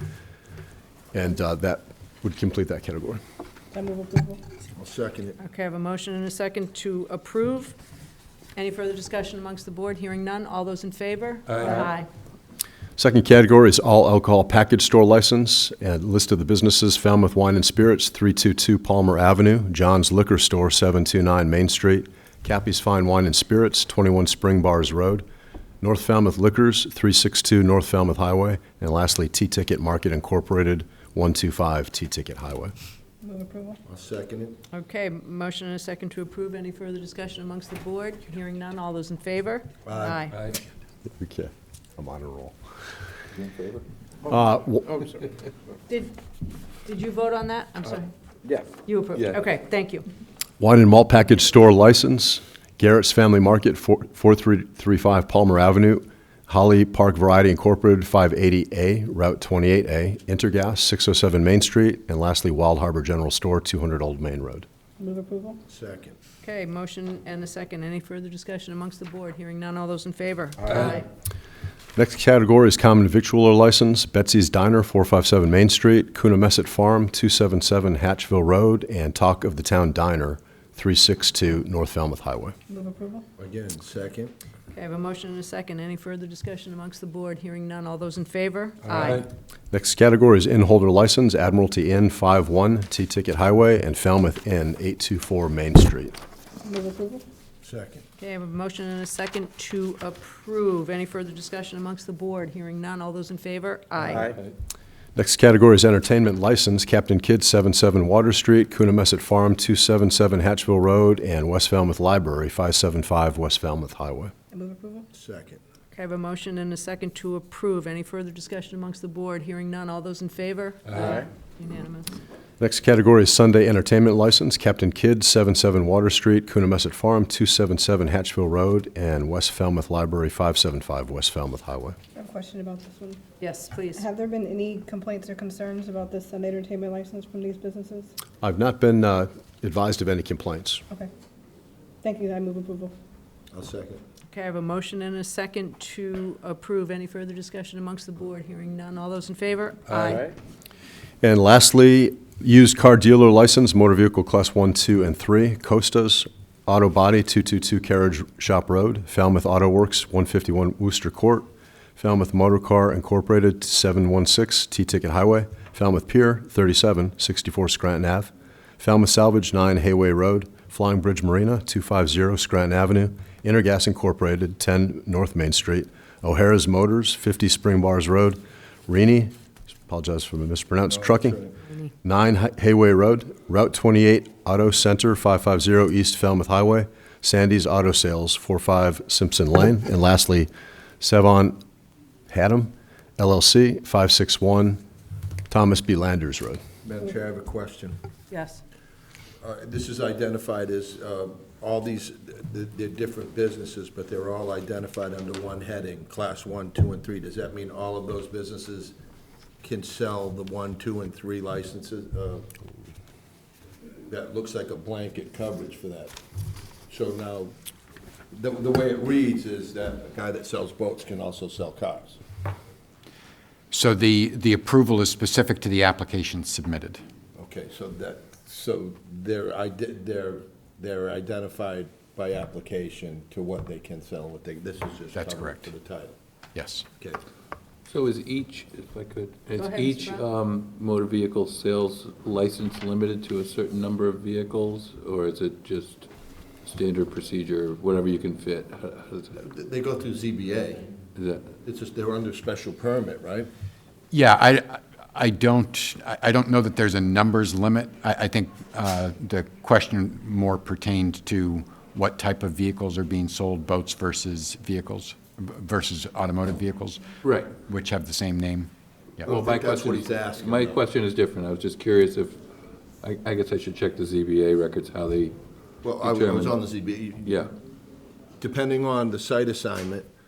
And uh, that would complete that category. I move approval. I'll second it. Okay, I have a motion and a second to approve. Any further discussion amongst the board? Hearing none. All those in favor? Aye. Second category is all alcohol package store license, and list of the businesses, Falmouth Wine and Spirits, 322 Palmer Avenue, John's Liquor Store, 729 Main Street, Cappy's Fine Wine and Spirits, 21 Spring Bars Road, North Falmouth Liquors, 362 North Falmouth Highway, and lastly, T-Ticket Market Incorporated, 125 T-Ticket Highway. Move approval. I'll second it. Okay, motion and a second to approve. Any further discussion amongst the board? Hearing none. All those in favor? Aye. Aye. Okay, I'm on a roll. You in favor? Uh, w- Did, did you vote on that? I'm sorry. Uh, Yeah. You approved. Yeah. Okay, thank you. Wine and malt package store license, Garrett's Family Market, four- 4335 Palmer Avenue, Holly Park Variety Incorporated, 580A, Route 28A, Intergas, 607 Main Street, and lastly, Wild Harbor General Store, 200 Old Main Road. Move approval. Second. Okay, motion and a second. Any further discussion amongst the board? Hearing none. All those in favor? Aye. Next category is common victualler license, Betsy's Diner, 457 Main Street, Coonamessett Farm, 277 Hatchville Road, and Talk of the Town Diner, 362 North Falmouth Highway. Move approval. Again, second. Okay, I have a motion and a second. Any further discussion amongst the board? Hearing none. All those in favor? Next category is inn holder license, Admiralty Inn 51, T-Ticket Highway, and Falmouth Inn 824 Main Street. Move approval. Second. Okay, I have a motion and a second to approve. Any further discussion amongst the board? Hearing none. All those in favor? Aye. Next category is entertainment license, Captain Kidd 77 Water Street, Coonamessett Farm 277 Hatchville Road, and West Falmouth Library 575 West Falmouth Highway. I move approval. Second. Okay, I have a motion and a second to approve. Any further discussion amongst the board? Hearing none. All those in favor? Aye. Unanimous. Next category is Sunday entertainment license, Captain Kidd 77 Water Street, Coonamessett Farm 277 Hatchville Road, and West Falmouth Library 575 West Falmouth Highway. I have a question about this one. Yes, please. Have there been any complaints or concerns about this Sunday entertainment license from these businesses? I've not been uh, advised of any complaints. Okay. Thank you. I move approval. I'll second. Okay, I have a motion and a second to approve. Any further discussion amongst the board? Hearing none. All those in favor? Aye. And lastly, used car dealer license, motor vehicle class 1, 2, and 3, Costas, Auto Body, 222 Carriage Shop Road, Falmouth Auto Works, 151 Wooster Court, Falmouth Motor Car Incorporated, 716 T-Ticket Highway, Falmouth Pier, 37, 64 Scranton Ave, Falmouth Salvage, 9 Hayway Road, Flying Bridge Marina, 250 Scranton Avenue, Intergas Incorporated, 10 North Main Street, O'Hara's Motors, 50 Spring Bars Road, Rini, apologize for the mispronounced, Trucking, 9 Hi- Hayway Road, Route 28, Auto Center, 550 East Falmouth Highway, Sandy's Auto Sales, 45 Simpson Lane, and lastly, Sevon Haddam LLC, 561 Thomas B. Landers Road. Madam Chair, I have a question. Yes. Uh, This is identified as, um, all these, th- they're different businesses, but they're all identified under one heading, Class 1, 2, and 3. Does that mean all of those businesses can sell the 1, 2, and 3 licenses? Uh, That looks like a blanket coverage for that. So now, the the way it reads is that a guy that sells boats can also sell cars. So the, the approval is specific to the application submitted. Okay, so that, so they're, ide- they're, they're identified by application to what they can sell, what they, this is just. That's covered correct. To the title. Yes. Okay, So is each, if I could, is ahead, Mr. each Brown. um, motor vehicle sales license limited to a certain number of vehicles? Or is it just standard procedure, whatever you can fit? How- how does that- Th- they go through ZBA. is that- It's just, they're under special permit, right? Yeah, I, I don't, I I don't know that there's a numbers limit. I, I think uh, the question more pertained to what type of vehicles are being sold, boats versus vehicles, versus automotive vehicles. Right. Which have the same name. Yeah. Well, my think that's question what is- he's asking, My though. question is different. I was just curious if, I I guess I should check the ZBA records, how they, Well, I was Determined. on the ZBA. yeah. depending on the site assignment,